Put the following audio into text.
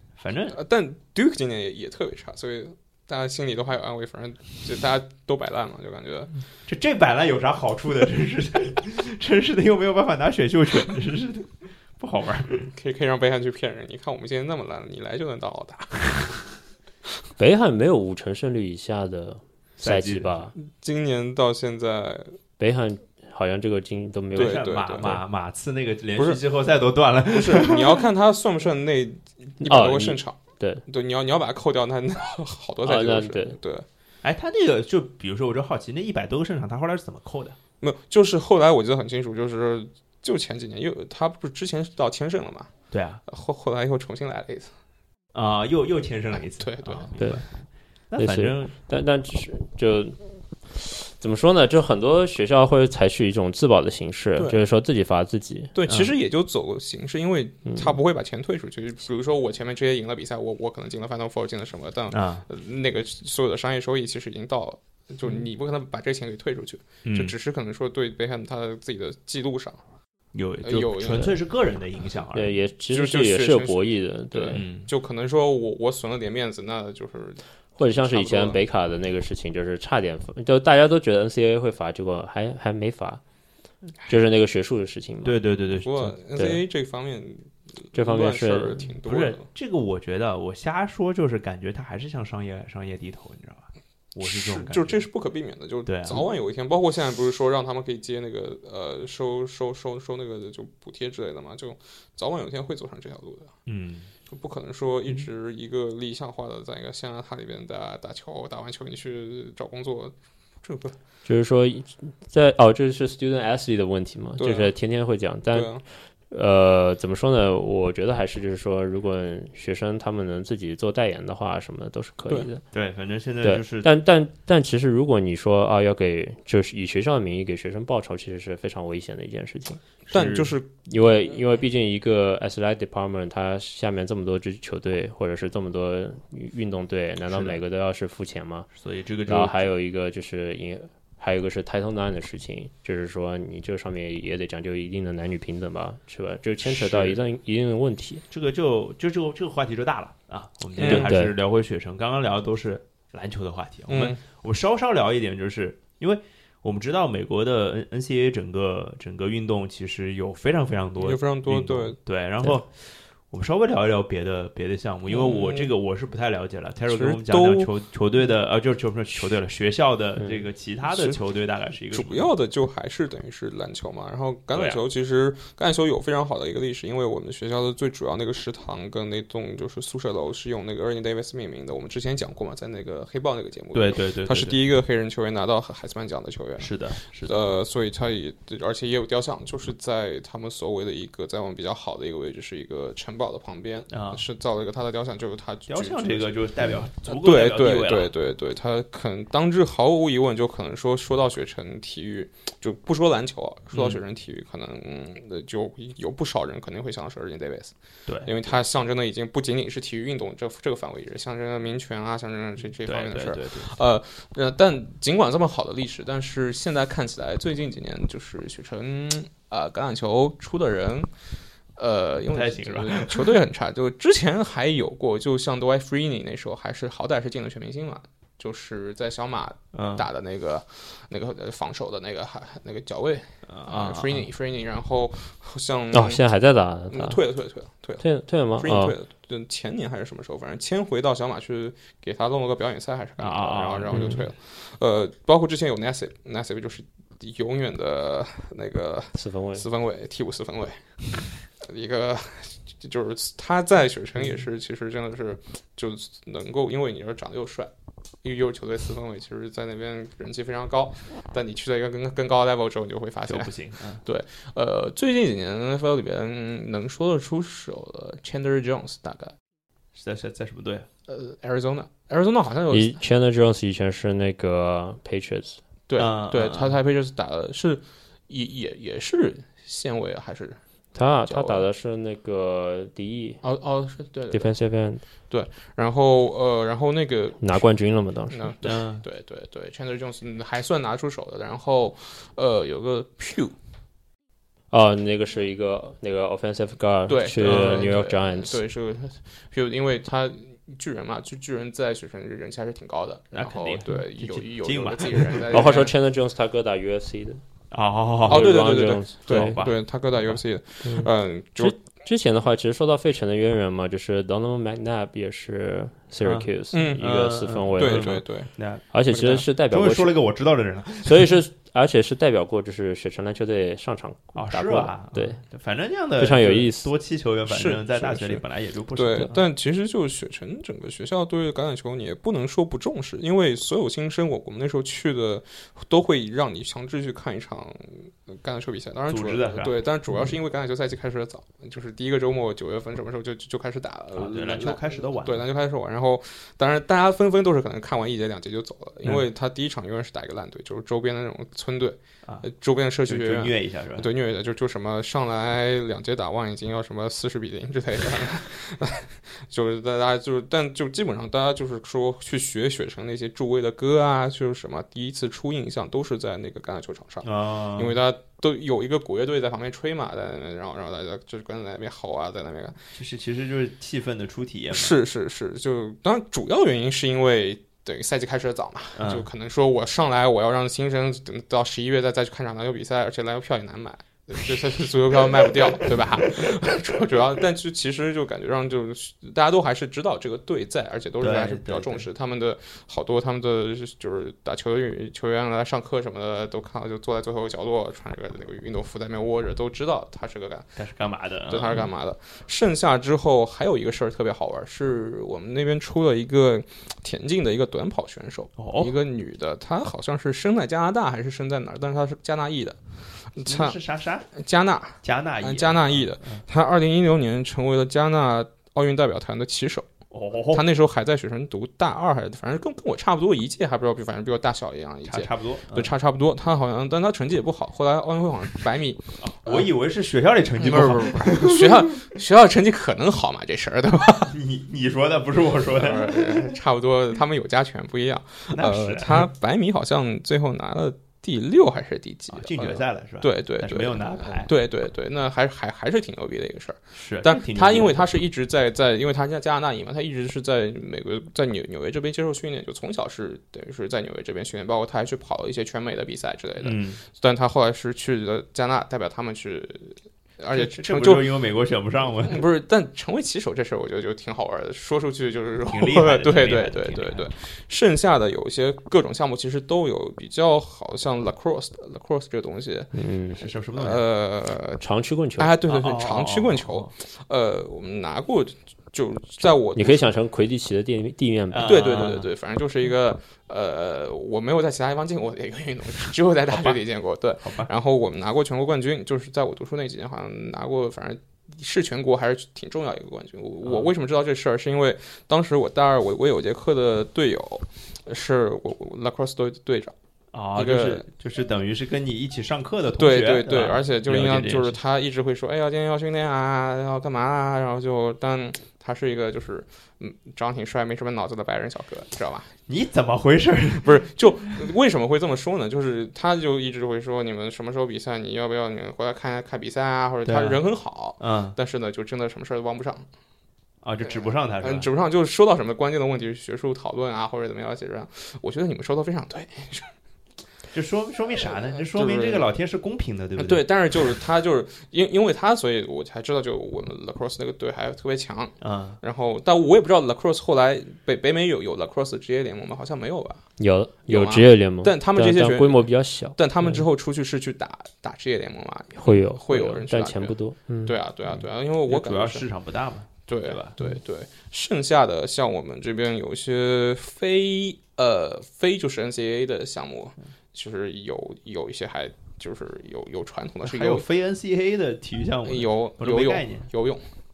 反正呃但 Duke 今年也也特别差，所以大家心里都还有安慰，反正就大家都摆烂嘛，就感觉这这摆烂有啥好处的？真是 的，真是的，又没有办法拿选秀权，真是的，不好玩儿。可以可以让贝汉去骗人。你看我们今天那么烂，你来就能到澳大。北海没有五成胜率以下的赛季吧？今年到现在，北海好像这个经都没有对看马对马马刺那个连不续是季后赛都断了，不是你要看他算不算那一百哦多个你胜场，对对，你要你要把它扣掉，那那好多赛季都哦那是、对对。哎，他那个就比如说，我就好奇那一百多个胜场，他后来是怎么扣的？没有，就是后来我记得很清楚，就是就前几年又他不是之前是到天盛了嘛，对啊，后后来又重新来了一次，啊、又又牵升了一次， 对对啊对。那反正但但只是就怎么说呢？就很多学校会采取一种自保的形式，对就是说自己罚自己。对，嗯其实也就走个形式，因为嗯他不会把钱退出去。比如说我前面这些赢了比赛，我我可能进了 Final Four，进了什么，但啊，呃嗯那个所有的商业收益其实已经到了。就是你不可能把这钱给退出去，就嗯，只是可能说对贝克汉姆他自己的记录上，有呃就有纯粹是个人的影响而对，已。也其实啊就这就也学是有生博弈的，对，嗯，就可能说我我损了点面子，那就是或者像是差不以多前了北卡的那个事情，就是差点就大家都觉得 NCAA 会罚，结果还还没罚，就是那个学术的事情嘛。，对对对对，不过 NCAA 这方面这方面乱事儿是挺多不的是，这个，我觉得我瞎说，就是感觉他还是向商业商业低头，你知道吧？我是这种感觉，就是这是不可避免的，就对啊是早晚有一天，包括现在不是说让他们可以接那个呃收收收收那个就补贴之类的嘛，就早晚有一天会走上这条路的，嗯，就不可能说一直一个理想化的在一个象牙塔里边打打球，打完球你去找工作，这个不就是说在哦，这是 student athlete 的问题嘛，对就啊是天天会讲，但对啊，呃，怎么说呢？我觉得还是就是说，如果学生他们能自己做代言的话，什么的都是可以的。对，反正现在对，就是但但但其实如果你说啊，要给就是以学校的名义给学生报酬，其实是非常危险的一件事情，但就是因为啊因为毕竟一个 athletic department 它下面这么多支球队或者是这么多运动队，难道是的每个都要是付钱吗？所以这个就然后还有一个就是也还有一个是 Title Nine 的事情，就是说你这上面也得讲究一定的男女平等吧，是吧？就牵扯到是一定一定的问题。这个就就这个这个话题就大了啊。我们今嗯天还是对聊回雪城，刚刚聊的都是篮球的话题，我们嗯，我稍稍聊一点，就是因为我们知道美国的 N N C A 整个整个运动其实有非常非常多有非常多运动对对，然后我们稍微聊一聊别的别的项目，因为我这个我是不太了解了。Terry 嗯其跟实我们讲讲都球球队的呃，就是球不是球队了，学校的这个其他其的实球队大概是一个什么主要的就还是等于是篮球嘛，然后橄对榄啊球其实橄榄球有非常好的一个历史，因为我们学校的最主要那个食堂跟那栋就是宿舍楼是用那个 Ernie Davis 命名的，我们之前讲过嘛，在那个黑豹那个节目，对，对对，他是对第一个黑人球员拿到海斯曼奖的球员对，是的，是的，呃，所以他也而且也有雕像，就是在他们所谓的一个在我们比较好的一个位置，是一个城堡的旁边啊是造了一个他的雕像，就是他举雕像举这个就代表足够代对表地位对了，对对对，他可能当之毫无疑问就可能说说到雪城体育，就不说篮球啊，说到雪城体育，可能嗯就有不少人肯定会想到是 Ernie Davis，对因为它象征的已经不仅仅是体育运动这这个范围，也是象征着民权啊，象征着这这对方面对的事对儿。对，呃呃，但尽管这么好的历史，但是现在看起来最近几年就是雪城呃橄榄球出的人。呃，因不太为行是吧球队很差，就之前还有过，就像 d w y f r e e n y 那时候还是好歹是进了全明星嘛，就是在小马嗯打的那个、那个呃防守的那个还那个脚位啊 f r e e n y f r e e n y 然后好像哦，现在还在打呢嗯他退了退了退了退了。退退了吗啊 f r？e e n y 退哦，了，就前年还是什么时候，反正迁回到小马去给他弄了个表演赛还是干嘛的啊啊啊然后然后就嗯退了。呃，包括之前有 Nassib，Nassib 就是永远的那个四分卫，四分卫，替补四分卫，一个就就是他在雪城也嗯是，其实真的是就能够，因为你要长得又帅，又又是球队四分卫，其实在那边人气非常高。但你去到一个更更高的 level 之后，你就会发就现不，行，嗯呃，最近几年 NFL 里边能说得出手的 Chandler Jones 大概，是在在在什么队？呃，Arizona。Arizona 好像有以 Chandler Jones 以前是那个 Patriots，对、嗯对，嗯他他 p a t r 打的是也也也是线位还是他叫他打的是那个敌意哦哦是对对对 defensive end，然后呃然后那个拿冠军了嘛当时。那对嗯对对对，Chandler Jones 嗯还算拿出手的。然后，呃，有个 Pew，哦，那个是一个那个 offensive guard 对，去对 New York 对 Giants，对，是个 Pew，因为他巨人嘛，巨巨人在雪城人气还是挺高的。那然肯后定对，这有这有这有嘛个自己 人在。然后话说 Chandler Jones 他哥打 UFC 的，啊，好好好哦，对对对对 Ron Jones，对好对吧对，他哥打 UFC 的，嗯嗯，就是之前的话，其实说到费城的渊源嘛，就是 Donovan McNabb 也是 Syracuse、嗯一个四分卫，对嗯对对，那而且其实是代表终过于，说了一个我知道的人了。所以是而且是代表过就是雪城篮球队上场哦，打是过，啊吧？啊对，嗯反正这样的非常有意思多期球员，反正是在是大学里是本来也就不少。对，但其实就雪城整个学校对橄榄球你也不能说不重视，因为所有新生我我们那时候去的都会让你强制去看一场呃橄榄球比赛，当然组主织的是吧对，但是主要是因为橄榄球赛季开始的早，就是第一个周末九月份什么时候就就就开始打了，啊对篮球那开始的晚对篮球开始晚，然后当然大家纷纷都是可能看完一节两节就走了，嗯因为他第一场永远是打一个烂队，就是周边的那种村队啊呃周边的社就区就学院。虐一下是吧？对虐的，就就什么上来两节打望远镜要什么四十比零之类的， 就是大家就是，但就基本上大家就是说去学雪城那些助威的歌啊，就是什么第一次初印象都是在那个橄榄球场上，啊，因为大家都有一个鼓乐队在旁边吹嘛，在那边，然后然后大家就是跟在那边吼啊，在那边干其实其实就是气氛的初体验嘛。是是是，就当然主要原因是因为。等于赛季开始的早嘛，嗯就可能说我上来我要让新生等到十一月再再去看场篮球比赛，而且篮球票也难买，就是足球票卖不掉，对吧？ 主主要，但就其实就感觉让就是大家都还是知道这个队在，而且都是对还是比较对重视他们的好多他们的就是打球的运球员来上课什么的，都看到就坐在最后一个角落穿着个那个运动服在那边窝着，都知道他是个干他是干嘛的？啊对，他是干嘛？嘛的？剩下之后还有一个事儿特别好玩儿，是我们那边出了一个田径的一个短跑选手，一哦，个女的，她好像是生在加拿大还是生在哪儿，但是她是加纳裔的，她是啥啥加纳加纳嗯裔，加纳裔的嗯，她二零一六年成为了加纳奥运代表团的旗手，哦，她那时候还在雪城读大二还是反正跟跟我差不多一届，还不知道比反正比我大小一样一差届。差不多。对，嗯差差不多，她好像，但她成绩也不好。后来奥运会好像百米啊我以为是学校里成绩不不是不好，是不是， 学校学校成绩可能好嘛？这 事儿对吧？你你说的不是我说的，呃差不多，他们有加权不一样。那呃，是他百米好像最后拿了第六还是第几啊？进决赛了是吧？呃。，对对但是对，没有拿牌对对对，那还还还是挺牛逼的一个事儿。是，但挺他因为牛他是一直在在，因为他加加拿大裔嘛，他一直是在美国在纽纽约这边接受训练，就从小是等于是在纽约这边训练，包括他还去跑了一些全美的比赛之类逼的。的嗯，但他后来是去了加拿大代表他们去，而且这这成不就是因为美国选不上吗？ 不是，但成为骑手这事儿，我觉得就挺好玩的。说出去就是说挺厉 害的挺对对厉害的对挺厉害对的对。剩下的有一些各种项目，其实都有比较好像 lacrosse lacrosse 这个东西，嗯，是什什么东西？呃，长曲棍球，哎，对对哦对哦，长曲棍球，呃，我们拿过，就在我你可以想成魁地奇的地地面啊版，对对对对对，反正就是一个呃，我没有在其他地方见过的一个运动， 只有在大学里见过。对，嗯好吧，然后我们拿过全国冠军，就是在我读书那几年，好像拿过，反正是全国还是挺重要一个冠军。我我嗯为什么知道这事儿，是因为当时我大二，我我有节课的队友是我我 lacrosse 队队长，哦，一就个是就是等于是跟你一起上课的同对学，对对，吧而且就是印了象解这就件是事他一直会说，哎呀，今天要训练啊，要干嘛啊，然后就但。他是一个就是嗯长得挺帅没什么脑子的白人小哥，知道吧？ 你怎么回事？不是，就为什么会这么说呢？就是他就一直会说你们什么时候比赛，你要不要你们回来看看比赛啊？或者对啊他人很好，嗯但是呢，就真的什么事儿都帮不上。啊，就指不上他是嗯，吧？指不上就是说到什么关键的问题，学术讨论啊，或者怎么样解决啊，我觉得你们说的非常对。这说说明啥呢？呃这说明就是这个老天是公平的，对不对，？但是就是他就是因因为他，所以我才知道就我们 lacrosse 那个队还特别强。嗯，然后，但我也不知道 lacrosse 后来北北美有有 lacrosse 职业联盟吗？好像没有吧。有有有吗职业联盟，但他们这些但学规模比较小，但他们之后出去是去打打职业联盟嘛？会有会有人去但打钱这不个多。嗯，对啊，对啊，对啊，因为我感主觉要是市场不大嘛。对对吧对对，剩下的像我们这边有一些非呃非就是 NCAA 的项目，就是有有一些还就是有有传统的是还有游非 NCAA 的体育项目呢，游我都游没概泳念。游泳